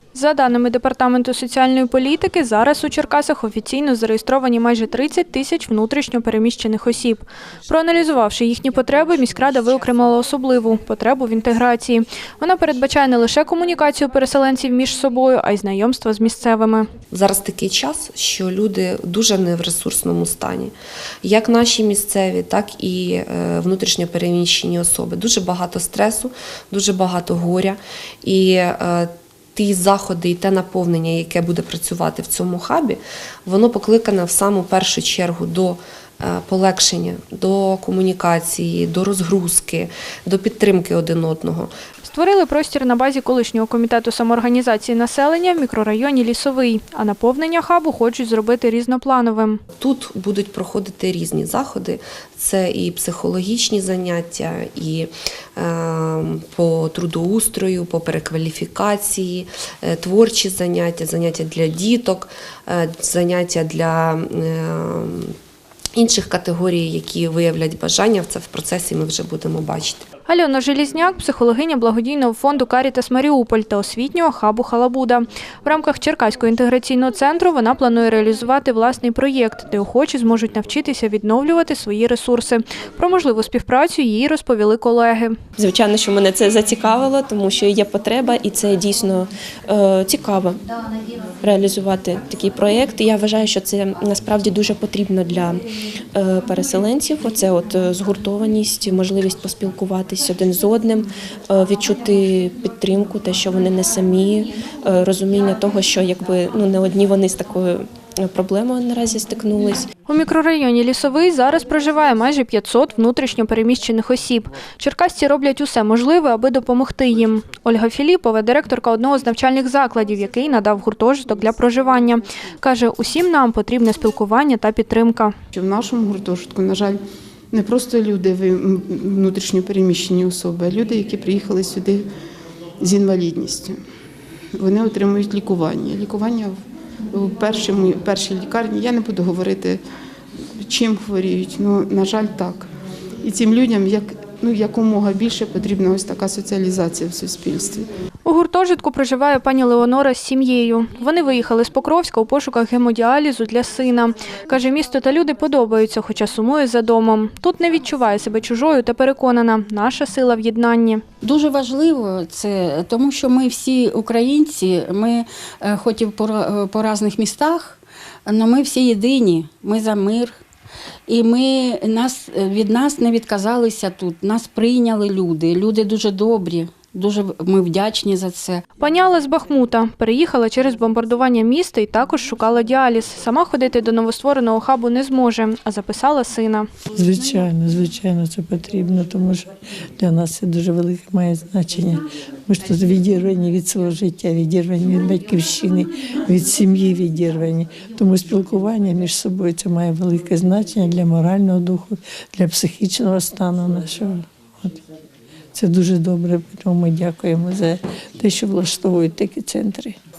За даними Департаменту соціальної політики, зараз у Черкасах офіційно зареєстровані майже 30 тисяч внутрішньо переміщених осіб. Проаналізувавши їхні потреби, міськрада виокремила особливу потребу в інтеграції. Вона передбачає не лише комунікацію переселенців між собою, а й знайомства з місцевими. Зараз такий час, що люди дуже не в ресурсному стані. Як наші місцеві, так і е, внутрішньо переміщені особи. Дуже багато стресу, дуже багато горя. І е, ті заходи і те наповнення, яке буде працювати в цьому хабі, воно покликане в саму першу чергу до. Е, Полегшення до комунікації, до розгрузки, до підтримки один одного. Створили простір на базі колишнього комітету самоорганізації населення в мікрорайоні Лісовий, а наповнення хабу хочуть зробити різноплановим. Тут будуть проходити різні заходи. Це і психологічні заняття, і е, по трудоустрою, по перекваліфікації, е, творчі заняття, заняття для діток, заняття для інших категорій, які виявлять бажання. Це в процесі ми вже будемо бачити. Альона Желізняк, психологиня благодійного фонду Карітас Маріуполь та освітнього хабу Халабуда. В рамках Черкаського інтеграційного центру вона планує реалізувати власний проєкт, де охочі зможуть навчитися відновлювати свої ресурси. Про можливу співпрацю їй розповіли колеги. Звичайно, що мене це зацікавило, тому що є потреба, і це дійсно е, цікаво реалізувати такий проєкт. Я вважаю, що це насправді дуже потрібно для е, переселенців. Оце от е, згуртованість, можливість поспілкуватись один з одним, е, відчути підтримку, те, що вони не самі, е, розуміння того, що якби ну не одні вони з такою е, проблемою наразі стикнулись. У мікрорайоні Лісовий зараз проживає майже 500 внутрішньо переміщених осіб. Черкасці роблять усе можливе, аби допомогти їм. Ольга Філіпова, директорка одного з навчальних закладів, який надав гуртожиток для проживання. Каже, усім нам потрібне спілкування та підтримка. В нашому гуртожитку, на жаль, не просто люди внутрішньо переміщені особи, а люди, які приїхали сюди з інвалідністю. Вони отримують лікування. Лікування в- першому, першій лікарні. Я не буду говорити, чим хворіють. Ну, на жаль, так. І цим людям як, ну, якомога більше потрібна ось така соціалізація в суспільстві. У гуртожитку проживає пані Леонора з сім'єю. Вони виїхали з Покровська у пошуках гемодіалізу для сина. Каже, місто та люди подобаються, хоча сумує за домом. Тут не відчуває себе чужою та переконана, наша сила в єднанні. Дуже важливо це, тому що ми всі українці, ми е, хоч і по, ра- по різних містах, але ми всі єдині, ми за мир. І ми, нас, від нас не відказалися тут, нас прийняли люди. Люди дуже добрі, дуже ми вдячні за це. Пані Алла з Бахмута переїхала через бомбардування міста і також шукала діаліз. Сама ходити до новоствореного хабу не зможе, а записала сина. Звичайно, звичайно, це потрібно, тому що для нас це дуже велике має значення. Ми ж тут відірвані від свого життя, відірвані від батьківщини, від сім'ї відірвані. Тому спілкування між собою це має велике значення для морального духу, для психічного стану нашого. От. Це дуже добре, тому ми дякуємо за те, що влаштовують такі центри.